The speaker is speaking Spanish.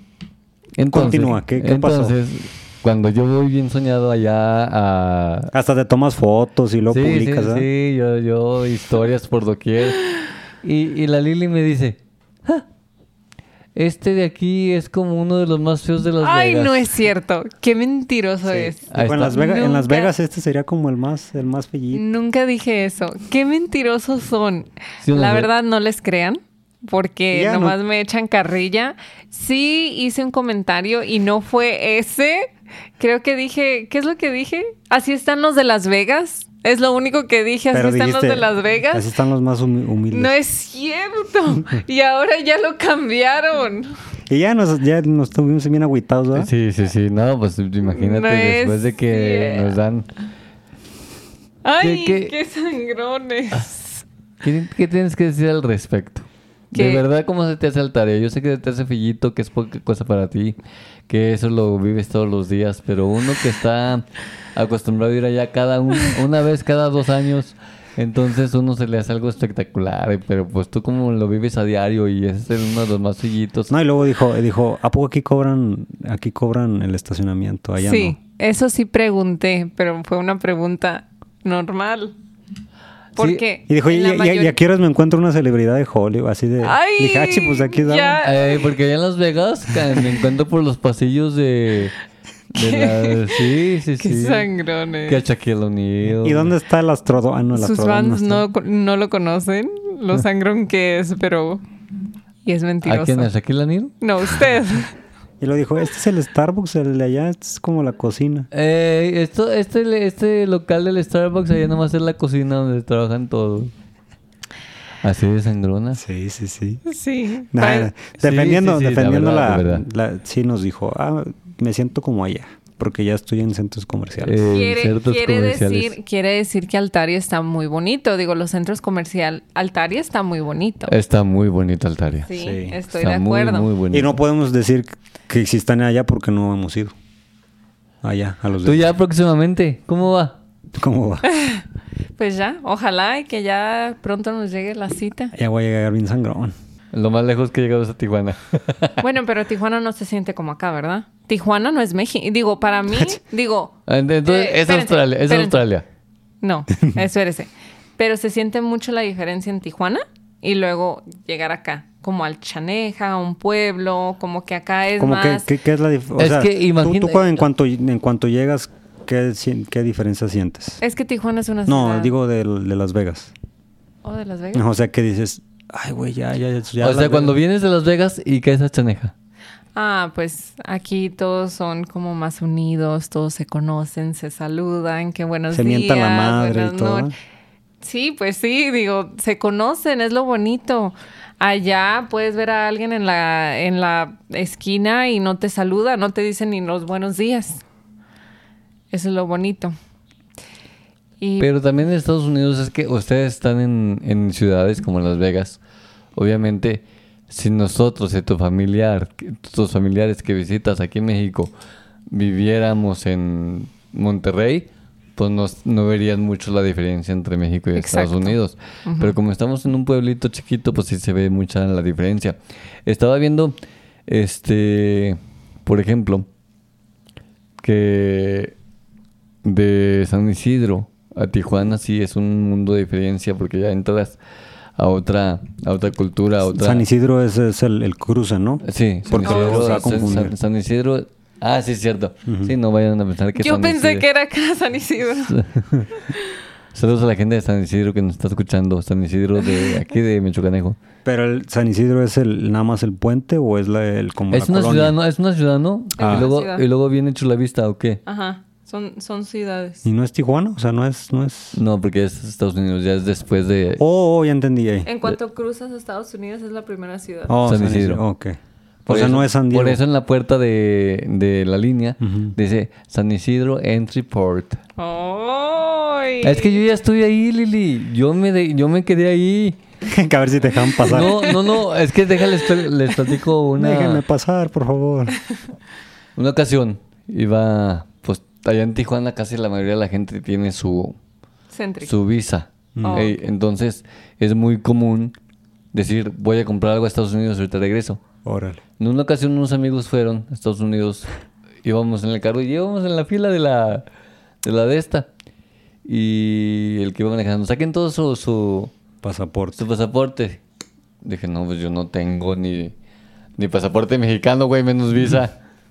Entonces, Continúa, ¿qué- qué pasó? entonces, cuando yo voy bien soñado allá a... Hasta te tomas fotos y lo sí, publicas, sí, ¿ah? sí, yo, yo historias por doquier. Y, y la Lili me dice, "Ja, este de aquí es como uno de los más feos de Las Ay, Vegas". no es cierto. Qué mentiroso es. Ahí Bueno, está. en Las Vegas, en Las Nunca- Vegas este sería como el más, el más fellito. Nunca dije eso. Qué mentirosos son. Sí, no La sé. verdad no les crean porque Ya, no- nomás me echan carrilla. Sí hice un comentario y no fue ese. Creo que dije, ¿qué es lo que dije? Así están los de Las Vegas. Es lo único que dije, así Pero están dijiste, los de Las Vegas. Así están los más humi- humildes. No es cierto. Y ahora ya lo cambiaron. Y ya nos, ya nos estuvimos bien agüitados, ¿verdad? Sí, sí, sí. No, pues imagínate No es después de que cierto. nos dan. Ay, qué- qué, sangrones. ¿Qué, qué tienes que decir al respecto? De ¿Qué? verdad, ¿cómo se te hace el tarea? Yo sé que te hace fillito, que es poca cosa para ti, que eso lo vives todos los días, pero uno que está acostumbrado a ir allá cada un- una vez cada dos años, entonces uno se le hace algo espectacular, eh, pero pues tú como lo vives a diario y es el uno de los más fillitos. No, y luego dijo, dijo, ¿a poco aquí cobran, aquí cobran el estacionamiento? Allá Sí, eso sí pregunté, pero fue una pregunta normal. Sí, Porque no. Y dijo, en ¿y, la ya mayoría- a qué horas me encuentro una celebridad de Hollywood? Así de, Ay, dije, ah, chi, pues aquí ya. dame". Eh, porque allá en Las Vegas ca- me encuentro por los pasillos de... de la- sí, sí, qué sí. sangrones. Que a Shaquille O'Neal. ¿Y dónde está el astrodo? Ah, no, el Sus Astrodome fans está. no, no lo conocen, lo sangrón que es, pero... Y es ¿A quién? ¿A mentiroso. Shaquille O'Neal? No, usted. Y lo dijo, este es el Starbucks, el de allá este es como la cocina. Eh, esto, este, este local del Starbucks allá nomás es la cocina donde trabajan todos. Así de sangrona. Sí, sí, sí. Sí. Nada, Pare- dependiendo, sí, sí, la dependiendo la, verdad, la la- Sí nos dijo, ah, me siento como allá, porque ya estoy en centros comerciales. Eh, Quiere, ciertos quiere comerciales. decir, quiere decir que Altaria está muy bonito. Digo, los centros comerciales, Altaria está muy bonito. Está muy bonito Altaria. sí, sí, estoy Eh, Está de muy, acuerdo. muy bonito. Y no podemos decir que existan allá porque no hemos ido. Allá, a los Tú pues, de... ya próximamente, ¿cómo va? ¿Cómo va? Pues ya, ojalá y que ya pronto nos llegue la cita. Ya voy a llegar bien sangrón. Lo más lejos que he llegado es a Tijuana. Bueno, pero Tijuana no se siente como acá, ¿verdad? Tijuana no es México. Digo, para mí, digo, Entonces, Eh, es espérense, Australia, es espérense. Australia. no, espérese. Pero se siente mucho la diferencia en Tijuana y luego llegar acá, como al Chaneja, a un pueblo, como que acá es Como que, más... ¿qué, qué es la diferencia? Es que imagina- Tú, cuando- en, cuanto, en cuanto llegas, ¿qué, sien- qué diferencia sientes? Es que Tijuana es una ciudad... No, digo de, de Las Vegas. ¿O de Las Vegas? O sea, que dices, ay, güey, ya, ya, ya. ya o Las sea, cuando Vegas". vienes de Las Vegas y caes a Chaneja. Ah, pues aquí todos son como más unidos, todos se conocen, se saludan, qué buenos Se días. mienta la madre y buenas todo. noches. Sí, pues sí, digo, se conocen, es lo bonito. Allá puedes ver a alguien en la, en la esquina y no te saluda, no te dicen ni los buenos días. Eso es lo bonito. Y Pero también en Estados Unidos es que ustedes están en, en ciudades como Las Vegas. Obviamente, si nosotros y tu familiar, tus familiares que visitas aquí en México viviéramos en Monterrey, pues nos- no verías mucho la diferencia entre México y Estados Exacto. Unidos. Pero como estamos en un pueblito chiquito, pues sí se ve mucha la diferencia. Estaba viendo, este, por ejemplo, que de San Isidro a Tijuana sí es un mundo de diferencia porque ya entras a otra a otra cultura, a otra San Isidro es, es el, el cruce, ¿no? Sí, San Porque Isidro, luego se va a San- confundir. San, San Isidro. Ah, sí es cierto. Sí, no vayan a pensar que yo San pensé Isidro- que era acá San Isidro. Saludos a la gente de San Isidro que nos está escuchando, San Isidro de aquí de Michoacanejo. Pero el San Isidro es el nada más el puente o es la, el como Es la una colonia? ciudad, ¿no? Es una ciudad, ¿no? Ah. Y luego Ciudad. y luego viene Chulavista o qué? Ajá, son, son ciudades. Mm. ¿Y no es Tijuana? O sea, no es, no es. No, porque es Estados Unidos, ya es después de Oh, oh, ya entendí ahí. En cuanto cruzas a Estados Unidos es la primera ciudad. Oh, San Isidro. Ok. Por o sea, eso- no es San Diego. Por eso en la puerta de, de la línea dice San Isidro Entry Port. ¡Ay! Oh. Es que yo ya estuve ahí, Lili. Yo me, de- yo me quedé ahí. que a ver si te dejan pasar. No, no, no. Es que déjales, pl- les platico Déjenme una, pasar, por favor. una ocasión. Iba, pues allá en Tijuana casi la mayoría de la gente tiene su, Céntrica. su visa. Mm. Ah, Ey, entonces es muy común decir voy a comprar algo a Estados Unidos y te regreso. Órale. En una ocasión unos amigos fueron a Estados Unidos, íbamos en el carro y íbamos en la fila de la de, la de esta. Y el que iba manejando, saquen todo su, su, Pasaporte. su pasaporte. Dije, no, pues yo no tengo ni, ni pasaporte mexicano, güey, menos visa.